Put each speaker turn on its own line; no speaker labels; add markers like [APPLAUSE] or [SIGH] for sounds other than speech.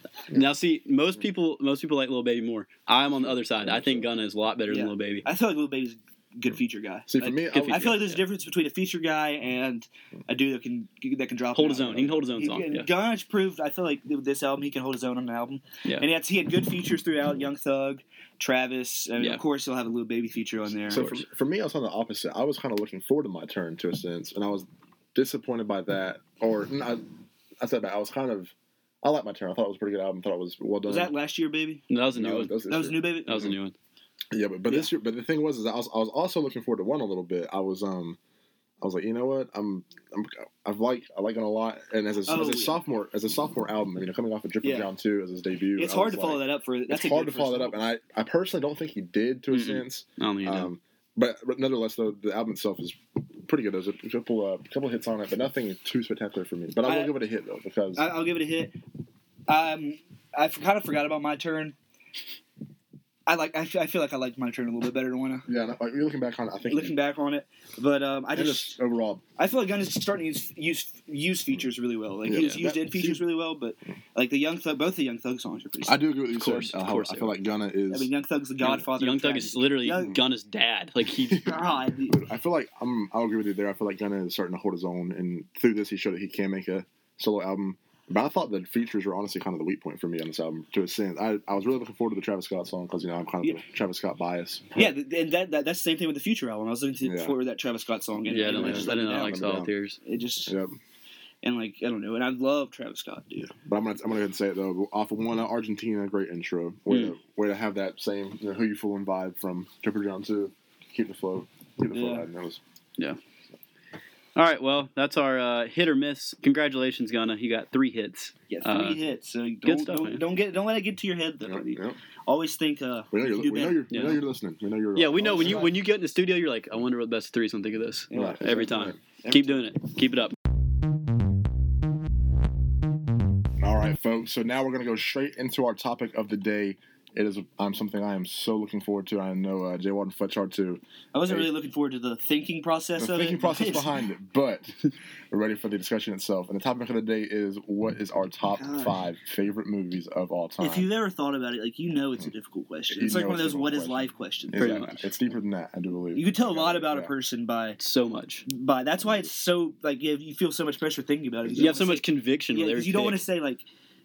Now, see, most people, most people like Little Baby more. I'm on the other side. I think Gunna is a lot better
Yeah.
than Little Baby.
I feel like little baby's good feature guy.
See, for
I,
me, I,
good
would-
I feel like there's
Yeah.
a difference between a feature guy and a dude that can that can drop.
Hold
it
his
out.
own. He can hold his own
He-
song.
and
Yeah.
Gunge proved. I feel like with this album, he can hold his own on an album.
Yeah.
And he had, he had good features throughout. Young Thug, Travis, and
Yeah.
of course he'll have a little baby feature on there.
So for, for me, I was on the opposite. I was kind of looking forward to my turn to a sense, and I was disappointed by that. Or n- I, I said that I was kind of. I like my turn. I thought it was a pretty good album. Thought it was well done.
was that last year, baby?
That was a new
No,
one.
that was this
That was
year.
new, baby.
uh, That was a new one.
Yeah, but but this year, but the thing was, is I was I was also looking forward to one a little bit. I was um, I was like, you know what, I'm I'm I've liked I like it a lot, and as a,
Oh,
as a
yeah.
sophomore as a sophomore album, you know, coming off of Drip
Yeah.
and Down two as his debut,
It's hard to follow that up for. That's
it's
a
hard to
good
follow
first
that up, and I I personally don't think he did to a
Mm-mm.
sense.
I don't think you know.
Um, but, but nonetheless, though, the album itself is pretty good. There's a couple uh, couple hits on it, but nothing too spectacular for me. But I will
I-
give it a hit though because
I, I'll give it a hit. Um, I kind of forgot about my turn. I like. I feel, I feel like I liked my turn a little bit better than when I
yeah, and I- like, looking back on it, I think
looking back on it. But um, I
and
just
overall
I feel like Gunn is starting to use use, use features really well. Like
Yeah.
he was used
That-
in features really well, but like the young thug, both the young thug songs are pretty.
I do agree with you.
Of course,
sir.
of
I-
course
I
they
feel
are.
like Gunna is.
I mean, Young Thug's the Godfather.
Young
of
Thug
trap.
is literally
Young-
Gunna's dad.
[LAUGHS]
Like he.
God, dude.
I feel like I'm. I'll agree with you there. I feel like Gunna is starting to hold his own, and through this, he showed that he can make a solo album. But I thought the features were honestly kind of the weak point for me on this album, to a sense. I, I was really looking forward to the Travis Scott song because you know I'm kind of
Yeah.
a Travis Scott bias.
Yeah, th- and that, that that's the same thing with the Future album. I was looking to,
Yeah.
for that Travis Scott song. And
Yeah, I
and
don't
Yeah,
like.
just
yeah.
I
let
did
it
not
down.
like
Yeah.
Solid Tears.
It just
Yep.
and like I don't know, and I love Travis Scott, dude.
But I'm gonna I'm gonna go ahead and say it though. Off of one uh, Argentina, great intro. Way
Mm.
to way to have that same you know, who you fooling vibe from Triple Down Two. Keep the flow. Keep the flow.
Yeah.
riding. That was
All right, well, that's our uh, hit or miss. Congratulations, Gunna. You got three hits.
Yeah, three
Uh,
hits. So don't
stuff, man.
don't, don't get don't let it get to your head though.
yep,
buddy.
yep.
Always think uh
We know you're,
you
we
can
know
do better.
you're, we know
Yeah.
you're listening. We know you're.
Yeah, we know when
Oh,
you
right.
when you get in the studio, you're like, I wonder what best threes. I'm think of this
Yeah.
Right.
every time. Keep doing it. Keep it up.
All
Mm-hmm.
right, folks. So now we're going to go straight into our topic of the day. It is um, something I am so looking forward to. I know uh, Jay Ward and Fletch are too.
I wasn't
Hey.
really looking forward to the thinking process
The
of
thinking
it. [LAUGHS]
process behind it, but [LAUGHS] we're ready for the discussion itself. And the topic of the day is what is our top
God.
five favorite movies of all time?
Oh If you've ever thought about it, like you know it's a difficult question.
Mm. You
it's like
know
one of
it's
those
a
what is
difficult
life questions.
It's-
Pretty much.
It's deeper than that, I do believe.
You can tell a lot about
Yeah.
a person by
So much.
by that's why it's so like you, you feel so much pressure thinking about it.
You have so much conviction with
yeah,
every
'cause you don't want to
pick.
say like